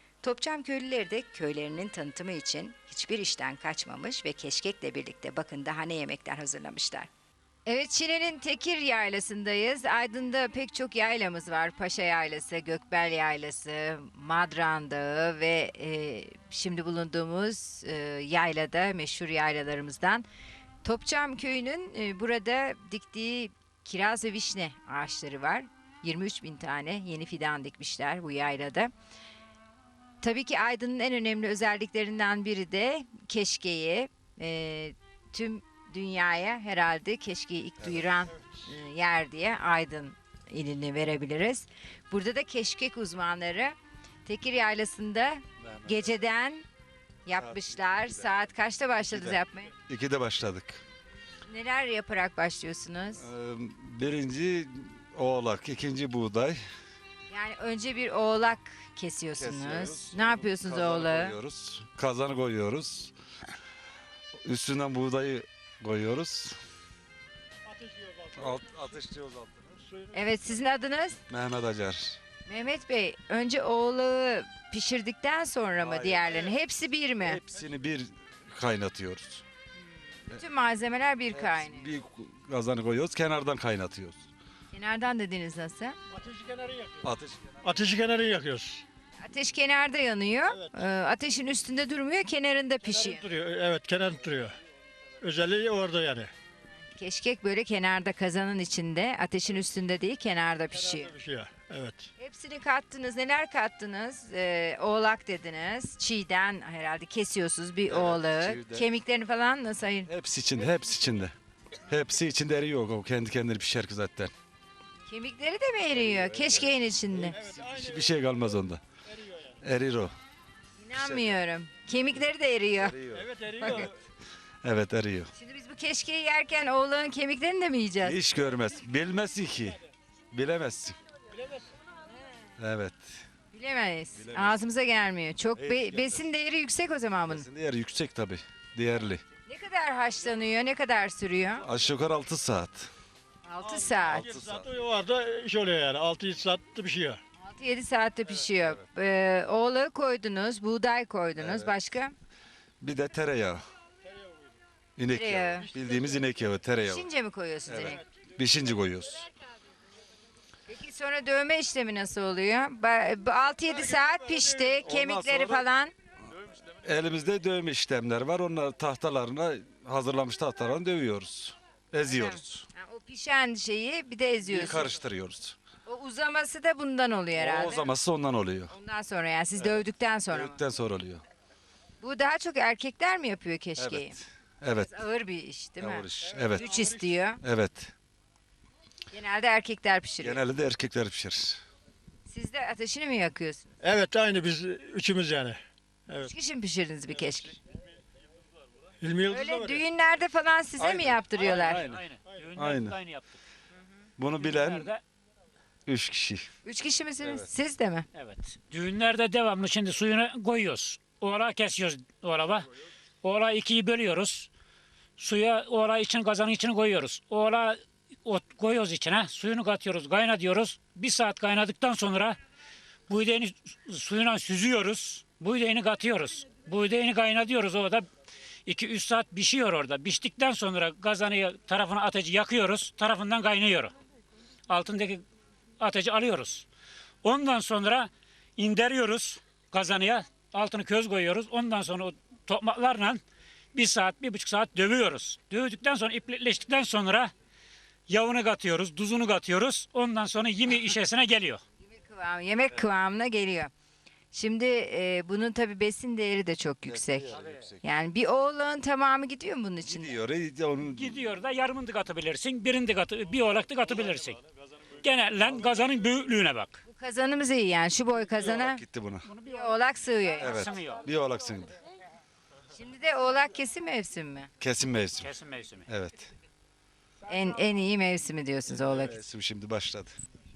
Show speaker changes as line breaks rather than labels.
Topçam köylüleri de köylerinin tanıtımı için hiçbir işten kaçmamış ve keşkekle birlikte bakın daha ne yemekler hazırlamışlar. Evet Çile'nin Tekir Yaylası'ndayız. Aydın'da pek çok yaylamız var. Paşa Yaylası, Gökbel Yaylası, Madran Dağı ve e, şimdi bulunduğumuz e, yaylada meşhur yaylalarımızdan. Topçam Köyü'nün e, burada diktiği kiraz ve vişne ağaçları var. 23 bin tane yeni fidan dikmişler bu yaylada. Tabii ki Aydın'ın en önemli özelliklerinden biri de keşkeyi. E, tüm dünyaya herhalde keşkeyi ilk duyuran e, yer diye Aydın ilini verebiliriz. Burada da keşkek uzmanları Tekir Yaylası'nda geceden yapmışlar. Saat kaçta başladınız
İkide.
yapmaya?
İkide başladık.
Neler yaparak başlıyorsunuz?
Ee, Birinci oğlak, ikinci buğday.
Yani önce bir oğlak kesiyorsunuz.
Kesiyoruz.
Ne yapıyorsunuz
Kazanı
oğlağı?
Koyuyoruz. Kazanı koyuyoruz. Üstünden buğdayı koyuyoruz. Alt, ateşliyoruz altını.
Evet sizin adınız?
Mehmet Acar.
Mehmet Bey önce oğlağı pişirdikten sonra mı
Hayır.
diğerlerini? Hepsi bir mi?
Hepsini bir kaynatıyoruz.
Bütün malzemeler bir kaynıyor.
Bir kazanı koyuyoruz, kenardan kaynatıyoruz.
Kenardan dediğiniz nasıl?
Ateşi kenarı yakıyoruz.
Ateş
Ateşi kenarı yakıyoruz.
Ateş kenarda yanıyor.
Evet.
Ee, ateşin üstünde durmuyor, kenarında pişiyor.
Duruyor. Evet kenar duruyor. Özelliği orada yani.
Keşkek böyle kenarda kazanın içinde, ateşin üstünde değil, kenarda pişiyor.
Kenarda pişiyor. Evet.
Hepsini kattınız. Neler kattınız? Ee, oğlak dediniz. Çiğden herhalde kesiyorsunuz bir
Evet,
oğlağı.
çiğden.
Kemiklerini falan nasıl ayır?
Hepsi içinde, hepsi içinde. Hepsi içinde eriyor o kendi kendine pişer ki zaten.
Kemikleri de mi eriyor? Keşkeğin içinde.
Evet aynı.
Bir şey kalmaz onda. Erir o.
İnanmıyorum. Kemikleri de eriyor.
Evet eriyor.
Evet eriyor.
Şimdi biz bu keşkeği yerken oğlağın kemiklerini de mi yiyeceğiz?
Hiç görmez. Bilmezsin ki. Bilemezsin. Evet.
Bilemeyiz. Ağzımıza gelmiyor. Çok be- besin değeri yüksek o zaman bunun.
Besin değeri yüksek tabi. Değerli.
Ne kadar haşlanıyor? Ne kadar sürüyor?
Aşağı yukarı 6 saat.
6 saat.
6 saat o arada iş oluyor yani. 6-7 saatte pişiyor.
6-7 saatte pişiyor. Ee, oğlağı koydunuz, buğday koydunuz.
Evet.
Başka?
Bir de tereyağı. İnek
Tereyağı.
yağı. Bildiğimiz inek yağı, tereyağı.
Pişince mi koyuyorsunuz?
Evet.
inek?
Pişince koyuyoruz.
Peki sonra dövme işlemi nasıl oluyor? Ba- bu 6-7 saat pişti. Kemikleri
sonra-
falan.
Elimizde dövme işlemler var. Onlar tahtalarına hazırlamış tahtalarını dövüyoruz. Eziyoruz.
Ha, o pişen şeyi bir de
Bir karıştırıyoruz.
O uzaması da bundan oluyor herhalde.
O zaması ondan oluyor.
Ondan sonra yani siz dövdükten sonra mı?
Dövdükten sonra oluyor.
Bu daha çok erkekler mi yapıyor keşkeği?
Evet. Evet.
Ağır bir iş değil mi?
İş. Evet.
Güç istiyor.
Evet.
Genelde erkekler pişiriyor.
Genelde de erkekler pişirir.
Siz de ateşini mi yakıyorsunuz?
Evet aynı biz üçümüz yani. Evet.
Üç kişi mi pişirdiniz bir keşke?
Hilmi Yıldız da
Öyle
var. ya.
düğünlerde falan size mi yaptırıyorlar?
Aynen.
Aynen. Düğünlerde
Aynen.
de aynı yaptık.
Bunu bilen
Düğünlerde,
üç kişi.
Üç kişi misiniz?
Evet.
Siz de mi?
evet. Düğünlerde devamlı şimdi suyunu koyuyoruz. Oğlağı kesiyoruz oğlava. Oğlağı ikiyi bölüyoruz. Suya oğlağı için kazanın içine koyuyoruz. Oğlağı ot koyuyoruz içine. Suyunu katıyoruz, kaynatıyoruz. Bir saat kaynadıktan sonra buğdayını suyuna süzüyoruz. Buğdayını katıyoruz. Buğdayını kaynatıyoruz orada. 2-3 saat pişiyor orada. Piştikten sonra kazanı tarafına ateşi yakıyoruz. Tarafından kaynıyor. Altındaki ateşi alıyoruz. Ondan sonra indiriyoruz kazanıya. Altını köz koyuyoruz. Ondan sonra o tokmaklarla bir saat, bir buçuk saat dövüyoruz. Dövdükten sonra, iplikleştikten sonra yağını katıyoruz, tuzunu katıyoruz. Ondan sonra yemi işesine geliyor.
Yemek kıvamı, yemek kıvamına geliyor. Şimdi e, bunun tabi besin değeri de çok yüksek. Yani bir oğlağın tamamı gidiyor mu bunun için?
Gidiyor. e, Onun
Gidiyor da yarımını da katabilirsin, birini de katı, bir olarak da katabilirsin. Genelde kazanın büyüklüğüne bak.
Bu kazanımız iyi yani şu boy kazana
gitti buna.
bir oğlak sığıyor.
Evet. Bir oğlak sığındı.
Şimdi de oğlak kesim mevsimi mi?
Kesim mevsim.
Kesim mevsimi.
Evet.
En en iyi mevsimi diyorsunuz oğlak için.
Mevsim şimdi başladı.